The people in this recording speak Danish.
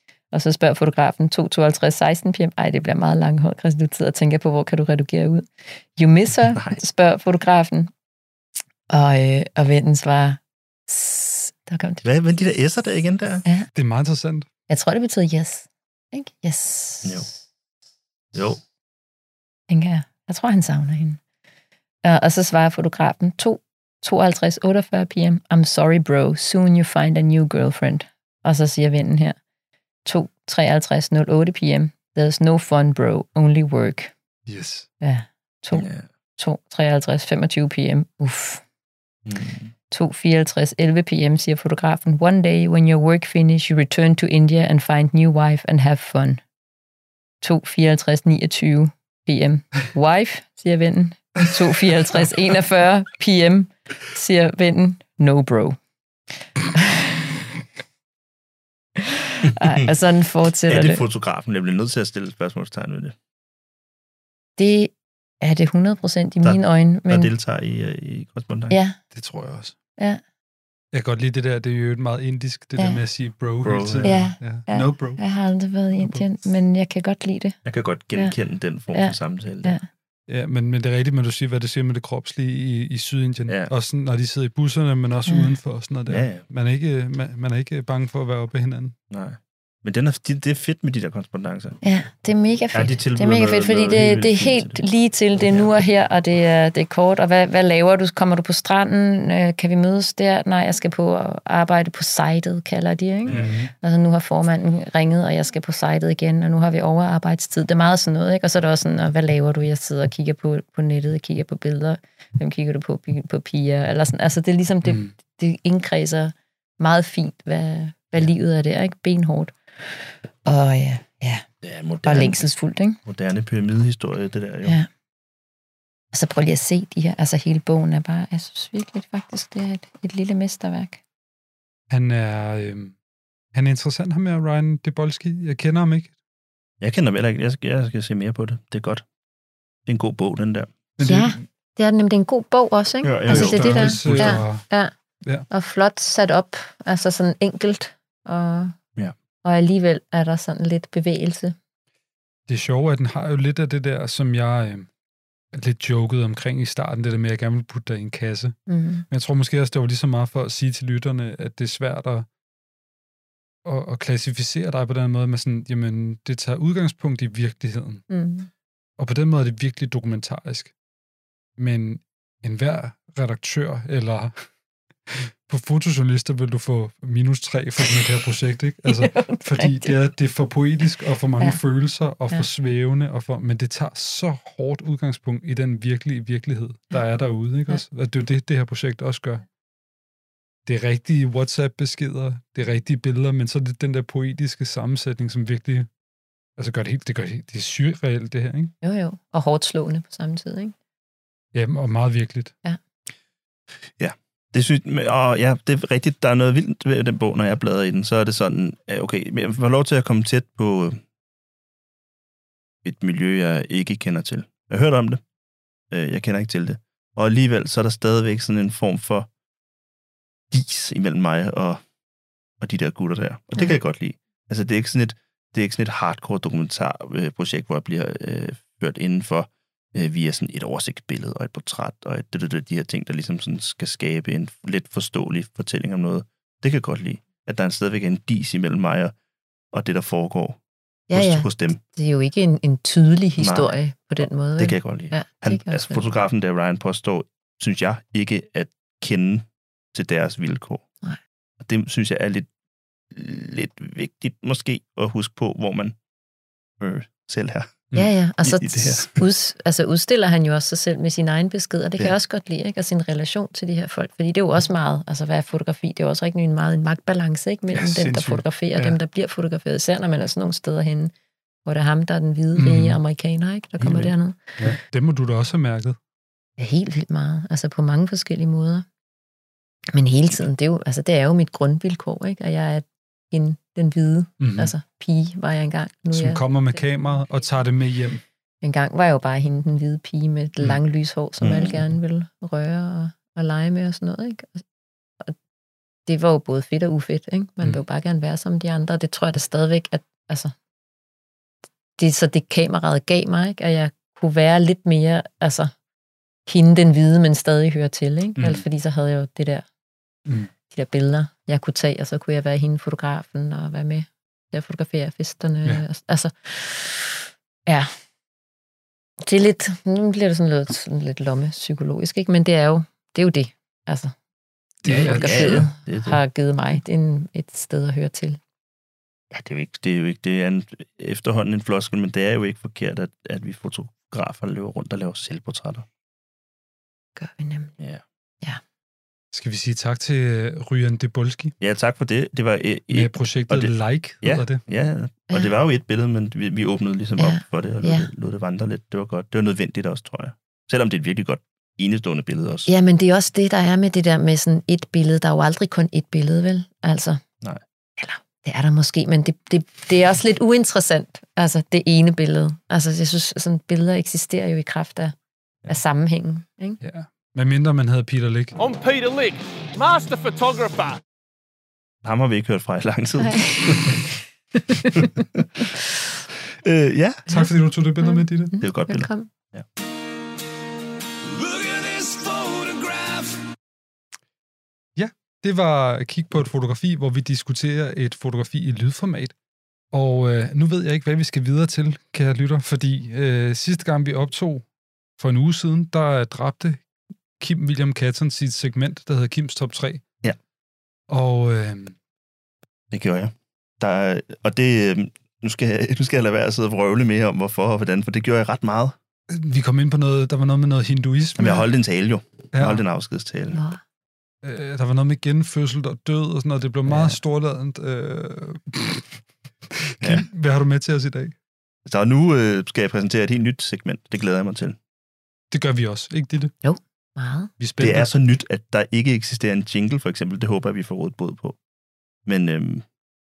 Og så spørger fotografen 2.52.16 pm. Ej, det bliver meget lang hold, Christian. Du sidder og tænker på, hvor kan du redigere ud? You miss her, Nej. spørger fotografen. Og, øh, og vennen svarer, "S-" der kom det. Hvad med de der S'er der igen der? Det er meget interessant. Jeg tror, det betyder yes. Ikke? Yes. Jo. Jo. tænker jeg. Jeg tror, han savner hende. Og, og så svarer fotografen 2, 52, 48 p.m. I'm sorry, bro. Soon you find a new girlfriend. Og så siger vennen her 2, 53, 08 p.m. There's no fun, bro. Only work. Yes. Ja, 2, Ja. 2, 53, 25 p.m. Uff. Mm. 2.54, 11 p.m., siger fotografen. One day, when your work finish, you return to India and find new wife and have fun. 2.54, 29 p.m. Wife, siger vennen. 2.54, 41 p.m., siger vennen. No bro. Ej, og sådan fortsætter er det. det. fotografen, der bliver nødt til at stille et spørgsmålstegn ved det, Det er det 100% i mine øjne. der Men, deltager i, øh, i korrespondancen? ja, Det tror jeg også. ja. Jeg kan godt lide det der, det er jo et meget indisk, det Ja. ja. der med at sige bro, Bro, hele tiden. Ja, ja. ja. No bro. Jeg har aldrig været i Indien, men jeg kan godt lide det. Jeg kan godt genkende ja. den form Ja. for samtale. Ja. Ja, men, men det er rigtigt, men du siger, hvad det siger med det kropslige i, i Sydindien. Ja. Ja. Også sådan, når de sidder i busserne, men også Ja. ja. udenfor og sådan noget der. Ja, ja. Man, er ikke, man, man er ikke bange for at være oppe af hinanden. Nej. Men den er, det, det er fedt med de der korrespondancer. Ja, det er mega fedt. Ja, de det tilbyder er mega fedt, noget- fordi noget det, helt det er vildt fint helt lige til. Det er nu og her, og det er, det er kort. Og hvad, hvad laver du? Kommer du på stranden? Øh, Kan vi mødes der? Nej, jeg skal på at arbejde på sitet, kalder de, ikke? Mm-hmm. Altså, nu har formanden ringet, og jeg skal på sitet igen, og nu har vi overarbejdstid. Det er meget sådan noget, ikke? Og så er det også sådan, og hvad laver du? Jeg sidder og kigger på, på nettet, og kigger på billeder. Hvem kigger du på? På piger? Eller sådan. Altså, det er ligesom, det, Mm. det indkredser meget fint, hvad, hvad livet er der, ikke? Benhårdt. Og ja, ja. Det er Og moderne, længselsfuldt, ikke? moderne pyramidehistorie, det der jo. Ja. Og så prøv lige at se de her. Altså hele bogen er bare, jeg synes virkelig faktisk, det er et, et lille mesterværk. Han er, øh, han er interessant, ham her, Ryan Debolski. Jeg kender ham ikke. Jeg kender vel ikke, jeg skal, jeg skal se mere på det. Det er godt. Det er en god bog, den der. Men Ja, det er nemlig det er en god bog også, ikke? Ja, ja, altså jo. det er det Størrelse der. Ja, og- ja. Ja. Og flot sat op, altså sådan enkelt. Og, Ja. og alligevel er der sådan lidt bevægelse. det sjove er, at den har jo lidt af det der, som jeg øh, lidt jokede omkring i starten, det der med, at jeg gerne vil putte dig i en kasse. Mm. Men jeg tror måske også, det var lige så meget for at sige til lytterne, at det er svært at, at, at klassificere dig på den måde, med sådan, jamen, det tager udgangspunkt i virkeligheden. Mm. Og på den måde er det virkelig dokumentarisk. Men enhver redaktør eller på fotojournalister vil du få minus tre for sådan et her projekt, ikke? Altså, Jo, fordi det er, det er for poetisk og for mange Ja. ja. følelser og for Ja. ja. svævende, og for, men det tager så hårdt udgangspunkt i den virkelige virkelighed, der er derude. Ikke? Ja. Ja. Også? Og det er jo det, det her projekt også gør. Det er rigtige WhatsApp-beskeder, det er rigtige billeder, men så er det den der poetiske sammensætning, som virkelig altså gør det helt, det gør det, helt- det er surrealt det her, ikke? Jo, jo. Og hårdt slående på samme tid, ikke? Ja, og meget virkeligt. Det synes, men- og ja, det er rigtigt, der er noget vildt ved den bog, når jeg bladrer i den, så er det sådan, ja, okay, men jeg får lov til at komme tæt på øh, et miljø, jeg ikke kender til. Jeg har hørt om det, øh, jeg kender ikke til det. Og alligevel, så er der stadigvæk sådan en form for dis imellem mig og, og de der gutter der. Og det Ja. kan jeg godt lide. Altså, det er ikke sådan et, det er ikke sådan et hardcore dokumentarprojekt, hvor jeg bliver øh, ført indenfor øh, via sådan et oversigtsbillede og et portræt og et, det, det, det, de her ting, der ligesom sådan skal skabe en lidt forståelig fortælling om noget. Det kan jeg godt lide. At der er stadigvæk en dis imellem mig og, og det, der foregår Ja, hos, ja. hos dem. Det er jo ikke en, en tydelig historie Nej, på den måde. Det vel? kan jeg godt lide. Ja, Han, det kan altså jeg også godt lide. fotografen der, Ryan, påstår, synes jeg, ikke at kende til deres vilkår. Nej. Og det synes jeg er lidt, lidt vigtigt måske at huske på, hvor man øh, selv er. Ja, ja, og i- så i det her. uds, altså udstiller han jo også sig selv med sine egne beskeder, det Ja. kan ja. jeg også godt lide, ikke? og sin relation til de her folk, fordi det er jo også meget, altså hvad er fotografi, det er jo også rigtig en meget en magtbalance ikke? Ja, mellem ja, dem, der sindssygt. fotograferer og Ja. dem, der bliver fotograferet, især når man er sådan nogle steder henne, hvor det er ham, der er den hvide Mhm. rige amerikaner, ikke? der kommer vildt. derned. Ja. Det må du da også have mærket. Ja, helt vildt meget, altså på mange forskellige måder. Men hele tiden, det er jo, altså, det er jo mit grundvilkår, ikke? og jeg er en, den hvide, Mm-hmm. Mhm. mm. altså pige var jeg engang. Nu er som jeg kommer med det- kameraet og tager det med hjem. En gang var jeg jo bare hende, den hvide pige med det Mm. lange lyshår, som Mm. mm. alle gerne ville røre og, og lege med og sådan noget. Ikke? Og, og det var jo både fedt og ufedt. Ikke? Man mm. Mm. vil jo bare gerne være som de andre, og det tror jeg da stadigvæk, at altså, det er så det kameraet gav mig, ikke? at jeg kunne være lidt mere altså, hende den hvide, men stadig høre til. Ikke? Mm. Mm. Altså, fordi så havde jeg jo det der, Mm. de der billeder, jeg kunne tage, og så kunne jeg være hende fotografen og være med til at fotografere festerne. Ja. Ja. Altså, ja. Det er lidt, nu bliver det sådan lidt, sådan lidt lomme psykologisk, ikke? men det er jo det, er jo det altså, Det Ja, ja. Fotografiet det, er det. har givet mig det er en, et sted at høre til. Ja, det er jo ikke, det er jo ikke, det er en, efterhånden en floskel, men det er jo ikke forkert, at, at vi fotograferer fotografer, der løber rundt og laver selvportrætter. Gør vi nemlig. Ja. Skal vi sige tak til øh, Ryan Debolski Ja, tak for det. Det var øh, et, med projektet og det- Like, hedder det. Ja, og det var jo et billede, men vi, vi åbnede ligesom Ja. op for det og lod, Ja. det, lod det vandre lidt. Det var godt. Det var nødvendigt også, tror jeg. Selvom det er et virkelig godt enestående billede også. Ja, men det er også det, der er med det der med sådan et billede. Der er jo aldrig kun et billede, vel? Altså, Nej. Eller, det er der måske, men det, det, det er også lidt uinteressant, altså det ene billede. Altså, jeg synes, sådan billeder eksisterer jo i kraft af, af sammenhængen, ikke? Ja. Hvad mindre man havde Peter Lick. I'm Peter Lick, master photographer. Ham har vi ikke hørt fra i lang tid. øh, ja. Tak fordi du tog det billede med, Ditte. Det er et godt billede. Velkommen. Look at this photograph. Det var at kigge på et fotografi, hvor vi diskuterer et fotografi i lydformat. Og øh, nu ved jeg ikke, hvad vi skal videre til, kære lytter, fordi øh, sidste gang vi optog for en uge siden, der dræbte Kim William Catton sit segment, der hedder Kims Top 3. Ja. Og øh, Det gjorde jeg. Der, er- og det, øh, nu skal, jeg, nu skal jeg lade være at sidde og vrøvle mere om, hvorfor og hvordan, for det gjorde jeg ret meget. vi kom ind på noget, der var noget med noget hinduisme. Men jeg holdt en tale jo. Jeg Ja. holdt en afskedstale. Nå. Øh, der var noget med genfødsel og død og sådan noget. Det blev meget ja. storladent. Øh, Ja. hvad har du med til os i dag? Så nu øh, skal jeg præsentere et helt nyt segment. Det glæder jeg mig til. Det gør vi også, ikke det? Meget. Vi spiller. Det er så nyt, at der ikke eksisterer en jingle, for eksempel. Det håber jeg, vi får rådet bod på. Men, øhm,